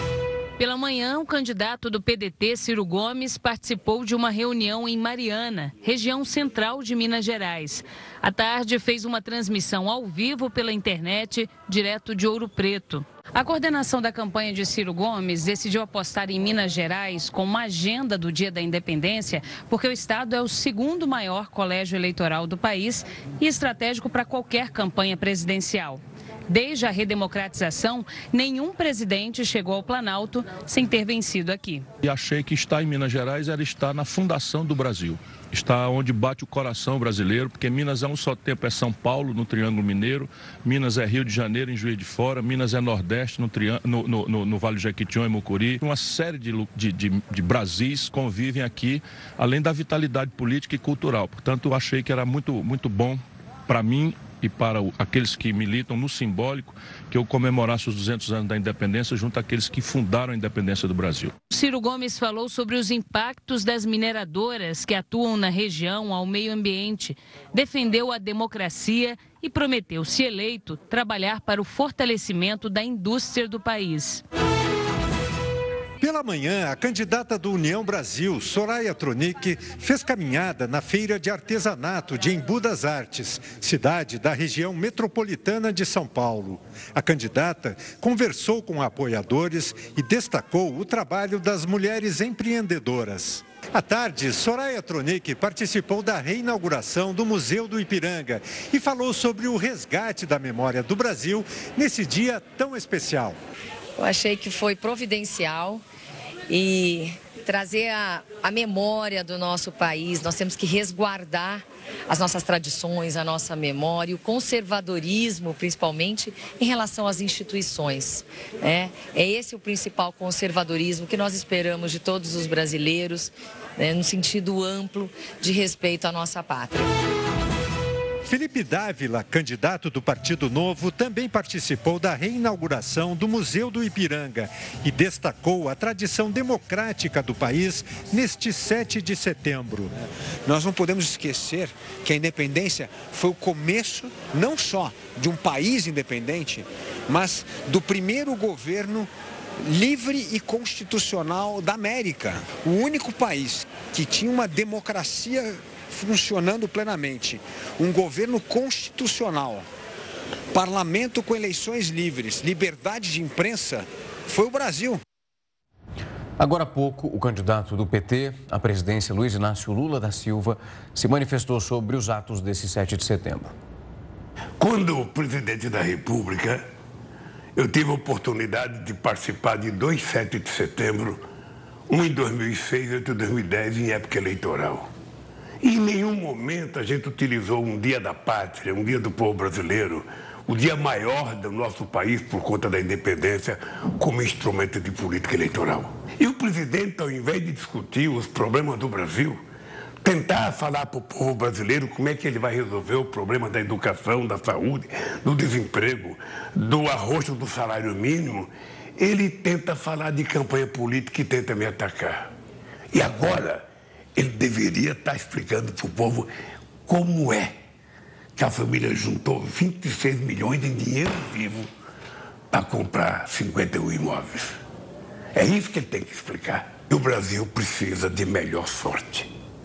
Pela manhã, o candidato do PDT, Ciro Gomes, participou de uma reunião em Mariana, região central de Minas Gerais. À tarde, fez uma transmissão ao vivo pela internet, direto de Ouro Preto. A coordenação da campanha de Ciro Gomes decidiu apostar em Minas Gerais com uma agenda do Dia da Independência, porque o estado é o segundo maior colégio eleitoral do país e estratégico para qualquer campanha presidencial. Desde a redemocratização, nenhum presidente chegou ao Planalto sem ter vencido aqui. E achei que estar em Minas Gerais era estar na fundação do Brasil. Está onde bate o coração brasileiro, porque Minas é um só tempo, é São Paulo, no Triângulo Mineiro, Minas é Rio de Janeiro, em Juiz de Fora, Minas é Nordeste, no, no, no, no, Vale do Jequitinhonha e Mucuri. Uma série de, de, de, de Brasis convivem aqui, além da vitalidade política e cultural. Portanto, achei que era muito, muito bom para mim e para aqueles que militam no simbólico que eu comemorasse os 200 anos da independência junto àqueles que fundaram a independência do Brasil. Ciro Gomes falou sobre os impactos das mineradoras que atuam na região ao meio ambiente, defendeu a democracia e prometeu, se eleito, trabalhar para o fortalecimento da indústria do país. Pela manhã, a candidata do União Brasil, Soraya Tronic, fez caminhada na Feira de Artesanato de Embu das Artes, cidade da região metropolitana de São Paulo. A candidata conversou com apoiadores e destacou o trabalho das mulheres empreendedoras. À tarde, Soraya Tronic participou da reinauguração do Museu do Ipiranga e falou sobre o resgate da memória do Brasil nesse dia tão especial. Eu achei que foi providencial e trazer a, a memória do nosso país. Nós temos que resguardar as nossas tradições, a nossa memória, o conservadorismo, principalmente, em relação às instituições. É, é esse o principal conservadorismo que nós esperamos de todos os brasileiros, né, no sentido amplo de respeito à nossa pátria. Felipe Dávila, candidato do Partido Novo, também participou da reinauguração do Museu do Ipiranga e destacou a tradição democrática do país neste 7 de setembro. Nós não podemos esquecer que a independência foi o começo não só de um país independente, mas do primeiro governo livre e constitucional da América. O único país que tinha uma democracia funcionando plenamente, um governo constitucional, parlamento com eleições livres, liberdade de imprensa, foi o Brasil. Agora há pouco, o candidato do PT à presidência, Luiz Inácio Lula da Silva, se manifestou sobre os atos desse 7 de setembro. Quando presidente da República, eu tive a oportunidade de participar de dois 7 de setembro, um em 2006 e outro em 2010, em época eleitoral. Em nenhum momento a gente utilizou um dia da pátria, um dia do povo brasileiro, o dia maior do nosso país por conta da independência, como instrumento de política eleitoral. E o presidente, ao invés de discutir os problemas do Brasil, tentar falar para o povo brasileiro como é que ele vai resolver o problema da educação, da saúde, do desemprego, do arroxo do salário mínimo, ele tenta falar de campanha política e tenta me atacar. E agora, ele deveria estar explicando para o povo como é que a família juntou 26 milhões em dinheiro vivo para comprar 51 imóveis. É isso que ele tem que explicar. E o Brasil precisa de melhor sorte.